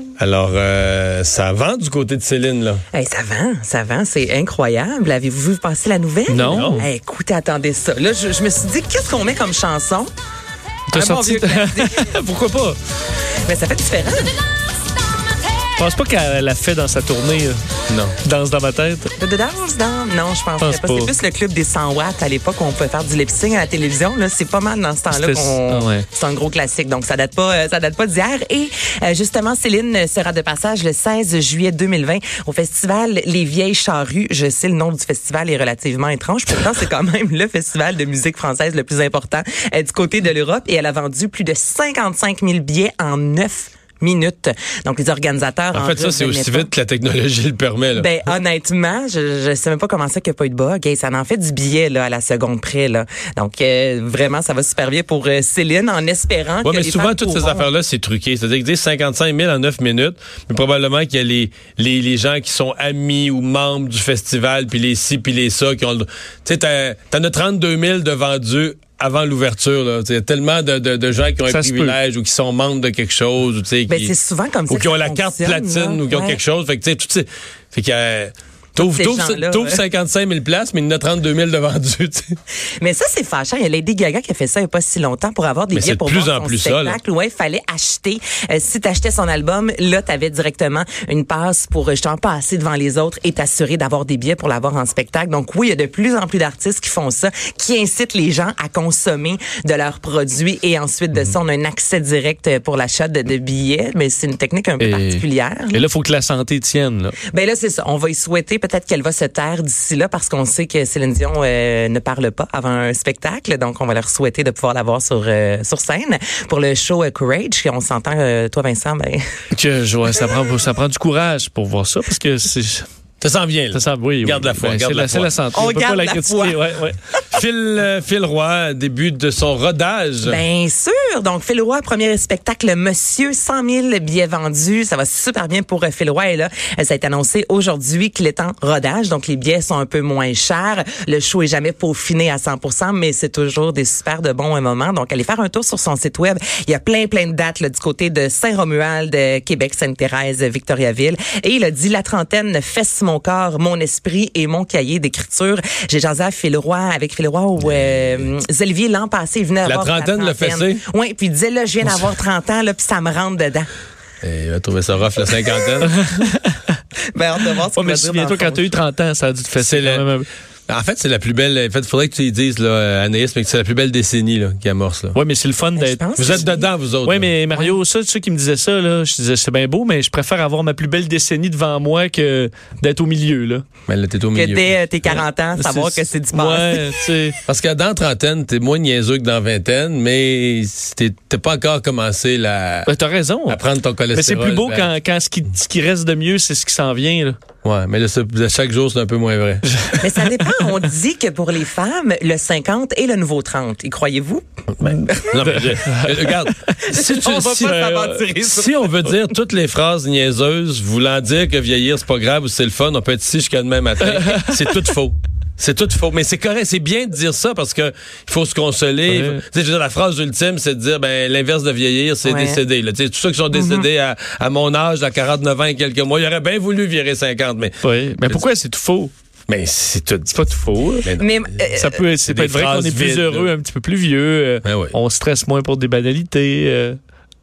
Alors, euh, ça vend du côté de Céline, là. Hey, ça va, ça va, c'est incroyable. Avez-vous vu passer la nouvelle? Non. Non. Hey, écoutez, attendez ça. Là, je, je me suis dit, qu'est-ce qu'on met comme chanson? T'as Un bon sorti- vieux classique. Pourquoi pas? Mais ça fait différent. Je pense pas qu'elle l'a fait dans sa tournée euh, Non. Danse dans ma tête. De de danse, dans? Non, je pense Pense pas. pas. C'est plus le club des 100 watts à l'époque où on pouvait faire du lip-sync à la télévision. Là, c'est pas mal dans ce temps-là C'était- qu'on. ah ouais. C'est un gros classique. Donc, ça date pas, euh, ça date pas d'hier. Et euh, justement, Céline sera de passage le 16 juillet 2020 au festival Les Vieilles Charrues. Je sais, le nom du festival est relativement étrange. Pourtant, c'est quand même le festival de musique française le plus important euh, du côté de l'Europe. Et elle a vendu plus de 55 000 billets en 9 minutes. Donc, les organisateurs. En fait, ça, c'est revenaient aussi pas. vite que la technologie le permet, là. Ben honnêtement, je, je sais même pas comment ça qu'il n'y a pas eu de bug. Hey, ça en fait du billet là à la seconde près là. Donc euh, vraiment, ça va super bien pour euh, Céline en espérant Ouais, que mais les souvent, femmes toutes ces pourront- affaires-là, c'est truqué. C'est-à-dire qu'ils disent 55 000 en 9 minutes, mais probablement qu'il y a les, les, les gens qui sont amis ou membres du festival, puis les ci, puis les ça, qui ont le... Tu sais, t'as- t'en as 32 000 de vendus avant l'ouverture. là. Tu sais, Il y a tellement de, de, de gens qui ont Ça un se peut. privilège ou qui sont membres de quelque chose. Ou, tu sais, Ben, qui- c'est souvent comme ça Ou qui ont que ça la carte fonctionne, platine là. ou qui ont Ouais. quelque chose. Fait que, tu sais, tout ces- Fait que... euh, T'ouvres ces t'ouvres- gens-là, t'ouvres ouais. 55 000 places, mais il y en a 32 000 de vendus. tu sais. Mais ça, c'est fâchant. Il y a Lady Gaga qui a fait ça il n'y a pas si longtemps pour avoir des Mais c'est billets de pour plus voir en son plus ça, là. spectacle. Ouais, il fallait acheter. Euh, si tu achetais son album, là, tu avais directement une passe pour euh, justement passer devant les autres et t'assurer d'avoir des billets pour l'avoir en spectacle. Donc oui, il y a de plus en plus d'artistes qui font ça, qui incitent les gens à consommer de leurs produits et ensuite Mhm. de ça, on a un accès direct euh, pour l'achat de, de billets. Mais c'est une technique un peu particulière. Et là, il faut que la santé tienne. Là. Ben là, c'est ça. On va y souhaiter peut-être qu'elle va se taire d'ici là parce qu'on sait que Céline Dion euh, ne parle pas avant un spectacle. Donc, on va leur souhaiter de pouvoir la voir sur, euh, sur scène pour le show euh, Courage. On s'entend, euh, toi, Vincent, ben, Que, je- ouais, ça, prend, ça prend du courage pour voir ça, parce que c'est. Ça s'en vient. là. Ça semble, oui. Garde oui. la foi, Ben, garde c'est la la, c'est foi. la santé. On peut pas garde la la critiquer. foi. Ouais, ouais. Phil, euh, Phil Roy, début de son rodage. Bien sûr. Donc, Phil Roy, premier spectacle, Monsieur, 100 000 billets vendus. Ça va super bien pour euh, Phil Roy. Et là, euh, ça a été annoncé aujourd'hui qu'il est en rodage. Donc, les billets sont un peu moins chers. Le show est jamais peaufiné à 100 mais c'est toujours des super de bons euh, moments. Donc, allez faire un tour sur son site web. Il y a plein, plein de dates là, du côté de Saint-Romuald, de Québec, Sainte-Thérèse, Victoriaville. Et il a dit la trentaine fesse mon corps, mon esprit et mon cahier d'écriture. J'ai jasé à Phil Roy, avec Phil Roy ou euh, Olivier l'an passé. Il venait La trentaine l'a fessé. oui, puis il disait, là, je viens d'avoir 30 ans, là, puis ça me rentre dedans. Et Eh, il va trouver ça rough la cinquantaine. Ben, on va voir Ouais, Oh, mais souviens-toi, quand tu as eu 30 ans, ça a dû te C'est fesser. le- quand même un peu. en fait, c'est la plus belle. En fait, faudrait que tu y dises, là, euh, Anaïs, mais que c'est la plus belle décennie là, qui amorce. Là. Ouais, mais c'est le fun d'être. Ben, pense Vous êtes dedans, vous autres. Oui, là. mais Mario, ça, ceux qui me disaient ça, là, je disais, c'est bien beau, mais je préfère avoir ma plus belle décennie devant moi que d'être au milieu. Là. Mais là, t'es au que milieu. dès euh, tes 40 ans, savoir C'est- que c'est du passé. Ouais, tu sais. Parce que dans trentaine, t'es moins niaiseux que dans vingtaine, mais t'es t'as pas encore commencé la... Ben, T'as raison. à prendre ton cholestérol. Mais c'est plus beau ben, quand, quand ce, qui, ce qui reste de mieux, c'est ce qui s'en vient. Là. Ouais, mais là, c'est- chaque jour, c'est un peu moins vrai. Mais ça dépend. On dit que pour les femmes, le 50 et le nouveau 30. Y croyez-vous? Non, mais je- euh, regarde, si, tu- On va si- euh, pas s'aventurer sur si on veut dire toutes les phrases niaiseuses voulant dire que vieillir, c'est pas grave ou c'est le fun, on peut être ici jusqu'à demain matin, c'est tout faux. C'est tout faux. Mais c'est correct, c'est bien de dire ça parce que il faut se consoler. Ouais. Faut- tu sais, je veux dire, la phrase ultime, c'est de dire ben l'inverse de vieillir, c'est Ouais. Mhm. décéder. Là. Tu sais, Tous ceux qui sont décédés à, à mon âge, à 49 ans et quelques mois, ils auraient bien voulu virer 50, mais, Oui. Mais pourquoi c'est tout faux? mais c'est tout. C'est pas tout faux. là. Mais non. Mais euh, Ça peut, être- c'est ça peut des être vrai qu'on phrases est plus vides, heureux, là. un petit peu plus vieux. euh, Ben oui. On stresse moins pour des banalités. euh,